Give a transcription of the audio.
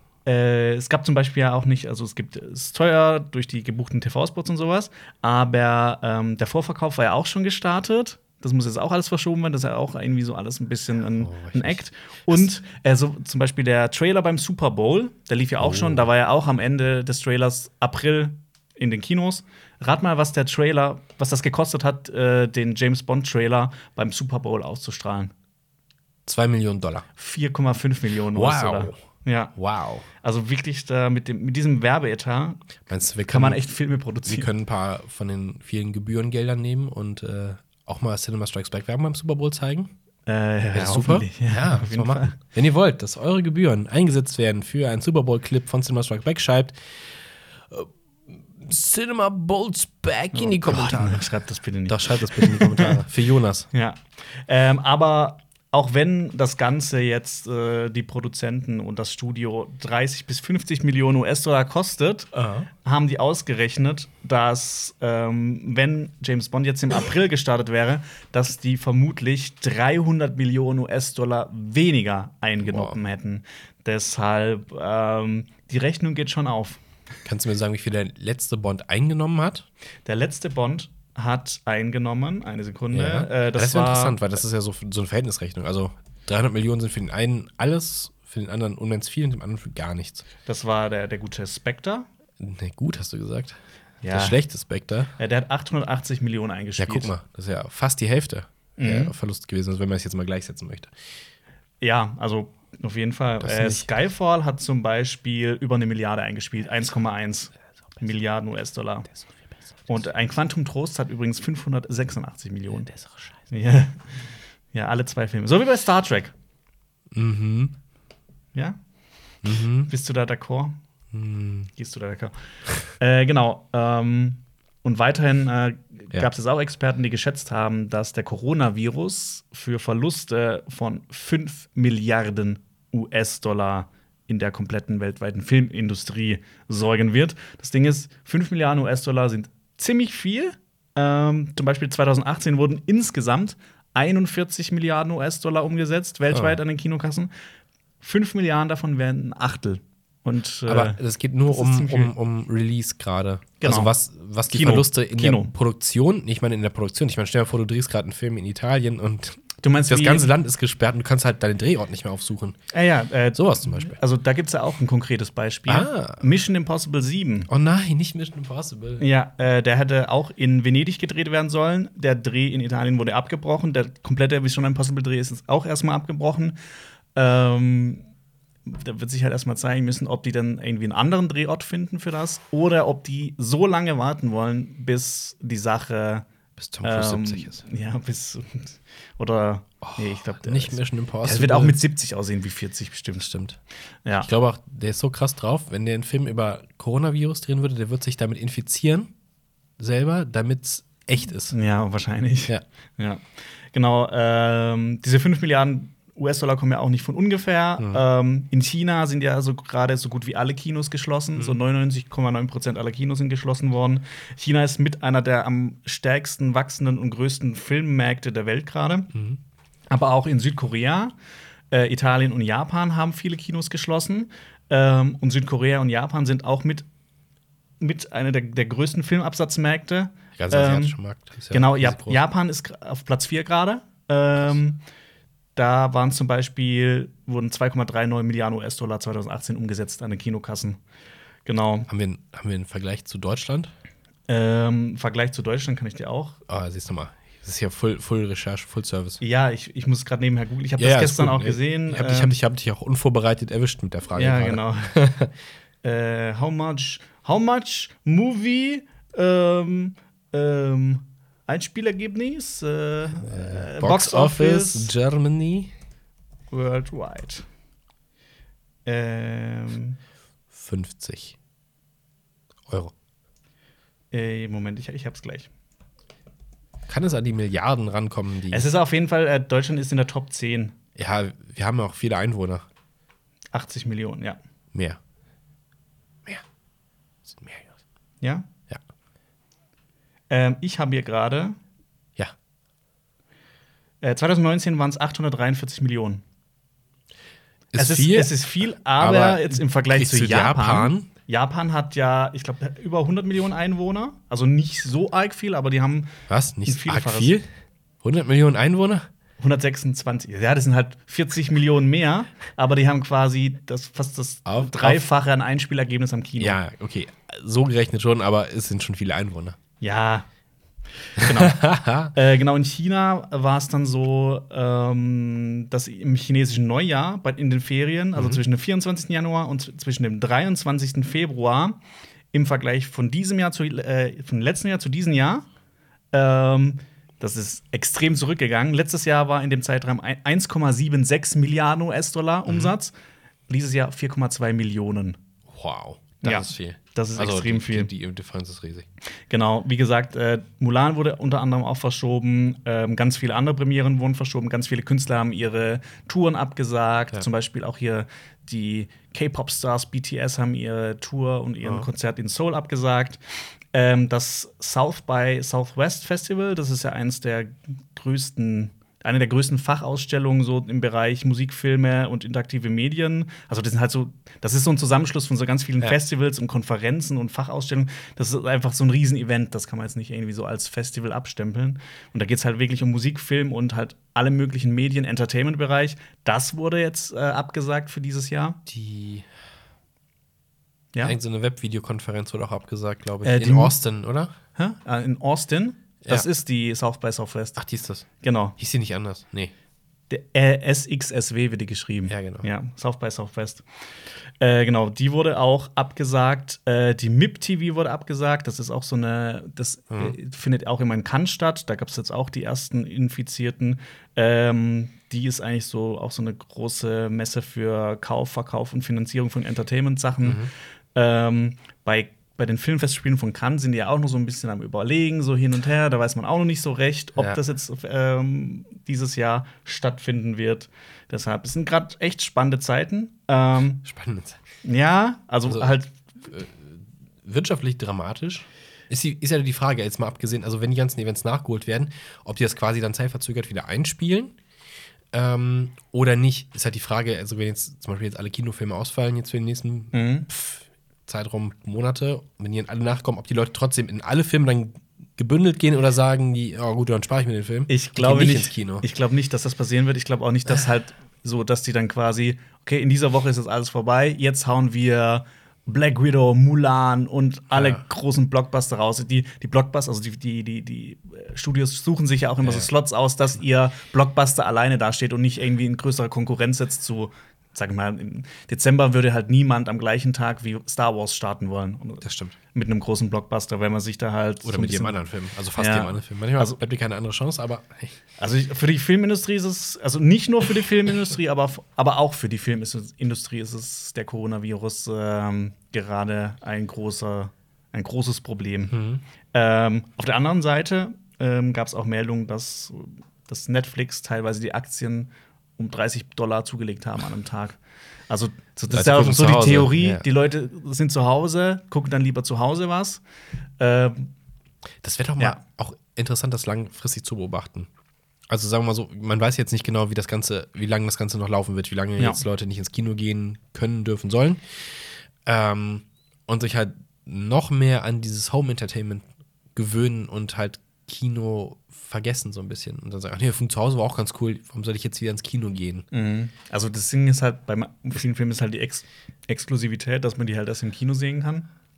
Äh, es gab zum Beispiel ja auch nicht, also es gibt, es ist teuer durch die gebuchten TV-Spots und sowas, aber ähm, der Vorverkauf war ja auch schon gestartet. Das muss jetzt auch alles verschoben werden. Das ist ja auch irgendwie so alles ein bisschen ein, Oh, ein Act. Und äh, so, zum Beispiel der Trailer beim Super Bowl, der lief ja auch schon. Da war ja auch am Ende des Trailers April in den Kinos. Rat mal, was der Trailer, was das gekostet hat, äh, den James Bond-Trailer beim Super Bowl auszustrahlen. Zwei Millionen Dollar. 4,5 Millionen Wow. US-Dollar. Ja. Wow. Also wirklich da mit, dem, mit diesem Werbeetat Meinst du, wir kann man können- echt Filme Wir produzieren. können ein paar von den vielen Gebührengeldern nehmen und äh, auch mal Cinema Strikes Back Werbung beim Super Bowl zeigen. äh, ja, super? Ja, Ja, auf muss jeden man Fall. machen. Wenn ihr wollt, dass eure Gebühren eingesetzt werden für einen Super Bowl-Clip von Cinema Strikes Back, schreibt äh, Cinema Bolts back in die Kommentare. Gott, schreibt das bitte nicht. Doch, schreibt das bitte in die Kommentare. Für Jonas. Ja. Ähm, aber auch wenn das Ganze jetzt äh, die Produzenten und das Studio 30 bis 50 Millionen US-Dollar kostet, Aha. haben die ausgerechnet, dass, ähm, wenn James Bond jetzt im April gestartet wäre, dass die vermutlich 300 Millionen US-Dollar weniger eingenommen hätten. Deshalb, ähm, die Rechnung geht schon auf. Kannst du mir sagen, wie viel der letzte Bond eingenommen hat? Der letzte Bond hat eingenommen, eine Sekunde. Äh, das, das ist ja war interessant, weil das ist ja so, so eine Verhältnisrechnung. Also 300 Millionen sind für den einen alles, für den anderen unendlich viel und dem anderen für gar nichts. Das war der, der gute Spectre. Ne, gut, hast du gesagt. Ja. Der schlechte Spectre. Äh, der hat 880 Millionen Ja, eingespielt. guck mal, das ist ja fast die Hälfte Mhm. der Verlust gewesen, also wenn man es jetzt mal gleichsetzen möchte. Ja, also auf jeden Fall. Das ist Äh, Skyfall hat zum Beispiel über eine Milliarde eingespielt, 1,1 Milliarden US-Dollar. Und ein Quantum Trost hat übrigens 586 Millionen. Bessere Scheiße. Ja. ja, alle zwei Filme. So wie bei Star Trek. Mhm. Ja? Mhm. Bist du da d'accord? Mhm. Gehst du da d'accord? äh, genau. Ähm, und weiterhin äh, Ja. gab es auch Experten, die geschätzt haben, dass der Coronavirus für Verluste von 5 Milliarden US-Dollar in der kompletten weltweiten Filmindustrie sorgen wird. Das Ding ist, 5 Milliarden US-Dollar sind ziemlich viel. Ähm, zum Beispiel 2018 wurden insgesamt 41 Milliarden US-Dollar umgesetzt, weltweit Ah. an den Kinokassen. 5 Milliarden davon wären ein Achtel. Und, äh, Aber es geht nur um, um, um Release gerade. Genau. Also was, was die Kino. Verluste in Kino. der Produktion, ich meine in der Produktion, ich meine, stell dir vor, du drehst gerade einen Film in Italien und du meinst das ganze Land ist gesperrt und du kannst halt deinen Drehort nicht mehr aufsuchen. Ja, ja, äh, Sowas zum Beispiel. Also da gibt es ja auch ein konkretes Beispiel. Ah. Mission Impossible 7. Oh nein, nicht Mission Impossible. Ja, äh, der hätte auch in Venedig gedreht werden sollen. Der Dreh in Italien wurde abgebrochen. Der komplette Mission Impossible Dreh ist jetzt auch erstmal abgebrochen. Ähm, da wird sich halt erstmal zeigen müssen, ob die dann irgendwie einen anderen Drehort finden für das oder ob die so lange warten wollen, bis die Sache Bis Tom Cruise ähm, 70 ist. Ja, bis oder nee, ich glaube, Nicht Mission Impossible. Das wird auch mit 70 aussehen wie 40 bestimmt. Stimmt. Ja. Ich glaube auch, der ist so krass drauf, wenn der einen Film über Coronavirus drehen würde, der wird sich damit infizieren, selber, damit es echt ist. Ja, wahrscheinlich. Ja. Ja. Genau. Ähm, diese 5 Milliarden US-Dollar kommen ja auch nicht von ungefähr. Mhm. Ähm, in China sind ja so gerade so gut wie alle Kinos geschlossen. Mhm. So 99,9 Prozent aller Kinos sind geschlossen worden. China ist mit einer der am stärksten wachsenden und größten Filmmärkte der Welt gerade. Mhm. Aber auch in Südkorea, äh, Italien und Japan haben viele Kinos geschlossen. Ähm, und Südkorea und Japan sind auch mit, mit einer der, der größten Filmabsatzmärkte. Ganz Ähm, asiatischer Markt. Ist genau, ja, riesengroß. Japan ist auf Platz 4 gerade. Ähm, da waren zum Beispiel, wurden 2,39 Milliarden US-Dollar 2018 umgesetzt an den Kinokassen. Genau. Haben wir, einen- haben wir einen Vergleich zu Deutschland? Ähm, Vergleich zu Deutschland kann ich dir auch. Ah, siehst du mal. Das ist ja Full, Full Recherche, Full Service. Ja, ich, ich muss gerade nebenher googeln. Ich habe Ja, das gestern auch gesehen. Ich habe dich, Ähm, hab dich, hab dich auch unvorbereitet erwischt mit der Frage. Ja, gerade. genau. äh, how much, how much movie ähm, ähm, Einspielergebnis äh, äh, Box Office Germany worldwide. Ähm, 50 Euro. äh, Moment, ich, ich hab's gleich. Kann es an die Milliarden rankommen, die. Es ist auf jeden Fall, äh, Deutschland ist in der Top 10. ja, wir haben auch viele Einwohner. 80 Millionen, ja. Mehr. Mehr. Das sind mehr. Ja? Ähm, ich habe hier gerade, Ja. äh, 2019 waren es 843 Millionen. Ist es, ist, viel, es ist viel, aber, aber jetzt im Vergleich zu du Japan. Japan? Japan hat ja, ich glaube, über 100 Millionen Einwohner. Also nicht so arg viel, aber die haben Was? Nicht ein arg viel? 100 Millionen Einwohner? 126. Ja, das sind halt 40 Millionen mehr, aber die haben quasi das, fast das Auf- Dreifache an Einspielergebnis am Kino. Ja, okay. So gerechnet schon, aber es sind schon viele Einwohner. Ja. Genau. äh, genau, in China war es dann so, ähm, dass im chinesischen Neujahr, bei, in den Ferien, also zwischen dem 24. Januar und zwischen dem 23. Februar, im Vergleich von diesem Jahr zu, äh, von letzten Jahr zu diesem Jahr, ähm, das ist extrem zurückgegangen. Letztes Jahr war in dem Zeitraum ein- 1,76 Milliarden US-Dollar Umsatz. Dieses Jahr 4,2 Millionen. Wow. Das Ja, ist viel. das ist also extrem die, viel. Die, die Differenz ist riesig. Genau, wie gesagt, äh, Mulan wurde unter anderem auch verschoben. Ähm, ganz viele andere Premieren wurden verschoben. Ganz viele Künstler haben ihre Touren abgesagt. Ja. Zum Beispiel auch hier die K-Pop-Stars BTS haben ihre Tour und ihren Ja. Konzert in Seoul abgesagt. Ähm, das South by Southwest Festival, das ist ja eines der größten, eine der größten Fachausstellungen so im Bereich Musikfilme und interaktive Medien. Also das sind halt so, das ist so ein Zusammenschluss von so ganz vielen Ja. Festivals und Konferenzen und Fachausstellungen. Das ist einfach so ein Riesenevent, das kann man jetzt nicht irgendwie so als Festival abstempeln. Und da geht es halt wirklich um Musik, Film und halt alle möglichen Medien, Entertainment-Bereich. Das wurde jetzt äh, abgesagt für dieses Jahr. Die Ja. Irgend so eine Webvideokonferenz wurde auch abgesagt, glaube ich. Äh, in Austin, oder? Hä? Äh, In Austin. Das Ja. ist die South by Southwest. Ach, die ist das. Genau. Hieß die nicht anders? Nee. Der äh, SXSW wird die geschrieben. Ja, genau. Ja, South by Southwest. Äh, genau, die wurde auch abgesagt. Äh, die MIP TV wurde abgesagt. Das ist auch so eine, das äh, findet auch immer in Cannes statt. Da gab es jetzt auch die ersten Infizierten. Ähm, die ist eigentlich so auch so eine große Messe für Kauf, Verkauf und Finanzierung von Entertainment-Sachen. Ähm, bei bei den Filmfestspielen von Cannes sind die ja auch noch so ein bisschen am Überlegen, so hin und her. Da weiß man auch noch nicht so recht, ob Ja. das jetzt ähm, dieses Jahr stattfinden wird. Deshalb es sind gerade echt spannende Zeiten. Ähm, Spannend. ja, also, Also- halt, Wirtschaftlich dramatisch. Ist, die, ist ja die Frage, jetzt mal abgesehen, also wenn die ganzen Events nachgeholt werden, ob die das quasi dann zeitverzögert wieder einspielen ähm, oder nicht, ist halt die Frage, also wenn jetzt zum Beispiel jetzt alle Kinofilme ausfallen, jetzt für den nächsten Mhm. pff, Zeitraum Monate, wenn die dann alle nachkommen, ob die Leute trotzdem in alle Filme dann gebündelt gehen oder sagen die, oh gut, dann spare ich mir den Film. ich glaube geh nicht, ins Kino. ich glaube nicht, dass das passieren wird. Ich glaube auch nicht, dass halt so, dass die dann quasi, okay, in dieser Woche ist jetzt alles vorbei, jetzt hauen wir Black Widow, Mulan und alle Ja. großen Blockbuster raus. Die, die Blockbuster, also die, die, die, die äh, Studios suchen sich ja auch immer Ja. so Slots aus, dass ihr Blockbuster alleine dasteht und nicht irgendwie in größerer Konkurrenz jetzt zu, sag mal, im Dezember würde halt niemand am gleichen Tag wie Star Wars starten wollen. Das stimmt. mit einem großen Blockbuster, weil man sich da halt. so Oder ein mit jedem anderen Film. Also fast Ja. jedem anderen Film. Manchmal Also- bleibt dir keine andere Chance, aber Also für die Filmindustrie ist es, also nicht nur für die Filmindustrie, aber, aber auch für die Filmindustrie ist es der Coronavirus ähm, gerade ein großer, ein großes Problem. Ähm, auf der anderen Seite ähm, gab es auch Meldungen, dass, dass Netflix teilweise die Aktien um 30 Dollar zugelegt haben an einem Tag. Also so, das ist Leute ja auch so die Theorie, ja. die Leute sind zu Hause, gucken dann lieber zu Hause was. Ähm, Das wäre doch mal Ja. auch interessant, das langfristig zu beobachten. Also sagen wir mal so, man weiß jetzt nicht genau, wie das Ganze, wie lange das Ganze noch laufen wird, wie lange Ja. jetzt Leute nicht ins Kino gehen können, dürfen, sollen. Ähm, und sich halt noch mehr an dieses Home Entertainment gewöhnen und halt Kino vergessen so ein bisschen. Und dann sagen, ach nee, von zu Hause war auch ganz cool, warum soll ich jetzt wieder ins Kino gehen? Mhm. Also das Ding ist halt, bei vielen Filmen ist halt die Ex Exklusivität, dass man die halt erst im Kino sehen kann.